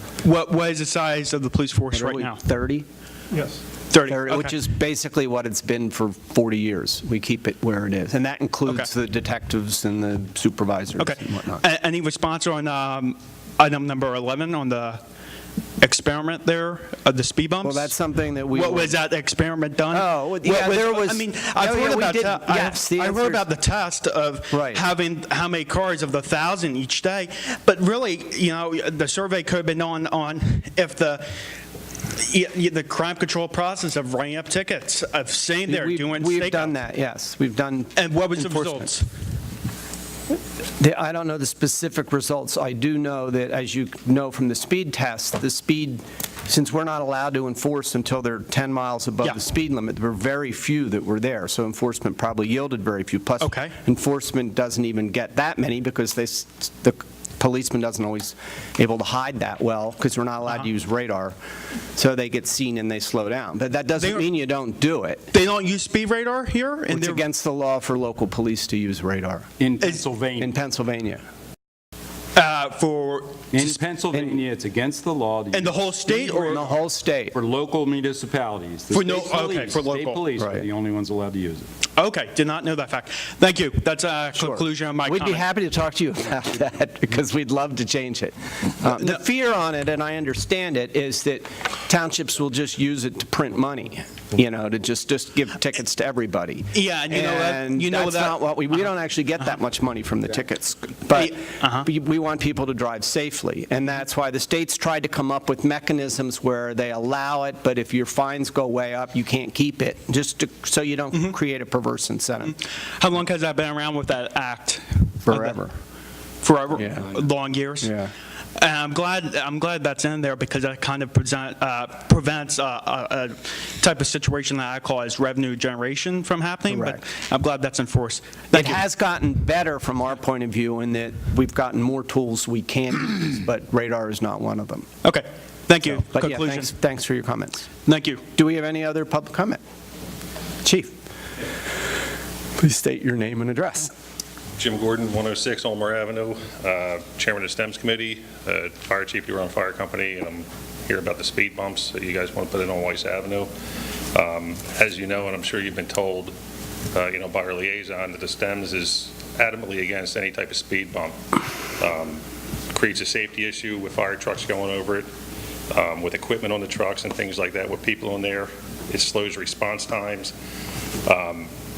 What what is the size of the police force right now? 30? Yes. 30, Which okay. is basically what it's been for 40 years. We keep it where it is. And that includes Okay. the detectives and the supervisors Okay. and whatnot. A- Any response on um, item number 11 on the experiment there of the speed bumps? Well, that's something that we. What will- was that experiment done? Oh, well, What yeah, there I was- mean, I've Oh, yeah, heard we about, did- that. yes, the I heard answer- about the test of Right. having how many cars of the thousand each day, but really, you know, the survey could have been on on if the. y- y- The crime control process of writing up tickets, of saying they're We've- doing We've stakeout. done that, yes. We've done. And what was the enforcement. results? The- I don't know the specific results. I do know that, as you know from the speed test, the speed, since we're not allowed to enforce until they're 10 miles above Yeah. the speed limit, there were very few that were there, so enforcement probably yielded very few. Plus, Okay. enforcement doesn't even get that many because they, s- the policeman doesn't always able to hide that well because we're not allowed to Uh-huh. use radar. So they get seen and they slow down. But that They doesn't are- mean you don't do it. They don't use speed radar here, and It's they're against the law for local police to use radar In It's- Pennsylvania. in Pennsylvania. uh, for In Pennsylvania, it's against the law. to and the use whole state, In the or whole state. For local municipalities. The For no- state okay, police- for State local. police are Right. the only ones allowed to use it. okay, did not know that fact. Thank you. That's a Sure. conclusion of my We'd comment. be happy to talk to you about that because we'd love to change it. Uh, The fear on it, and I understand it, is that townships will just use it to print money, you know, to just, just give tickets to everybody. Yeah, and you know that- And you know that's that- not what we, we don't actually get that much money from the tickets. But Yeah, uh-huh. we we want people to drive safely. And that's why the states tried to come up with mechanisms where they allow it, but if your fines go way up, you can't keep it, just to, so you Mm-hmm. don't create a perverse incentive How long has that been around with that act? forever. Forever, Yeah. long years. Yeah. And I'm glad. I'm glad that's in there because that kind of present, uh, prevents uh, a, a type of situation that I call as revenue generation from happening. Correct. But I'm glad that's enforced. It Thank you. has gotten better from our point of view in that we've gotten more tools we can use, but radar is not one of them. okay. Thank you. But yeah, Conclusion. thanks, thanks for your comments. Thank you. Do we have any other public comment? Chief? Please state your name and address. Jim Gordon, 106 Olmer Avenue, uh, Chairman of STEMS Committee, uh, Fire Chief, you run Fire Company, and I'm here about the speed bumps that you guys want to put in on Weiss Avenue. Um, As you know, and I'm sure you've been told, uh, you know, by our liaison, that the STEMS is adamantly against any type of speed bump. Um, Creates a safety issue with fire trucks going over it, um, with equipment on the trucks and things like that, with people in there. It slows response times. Um,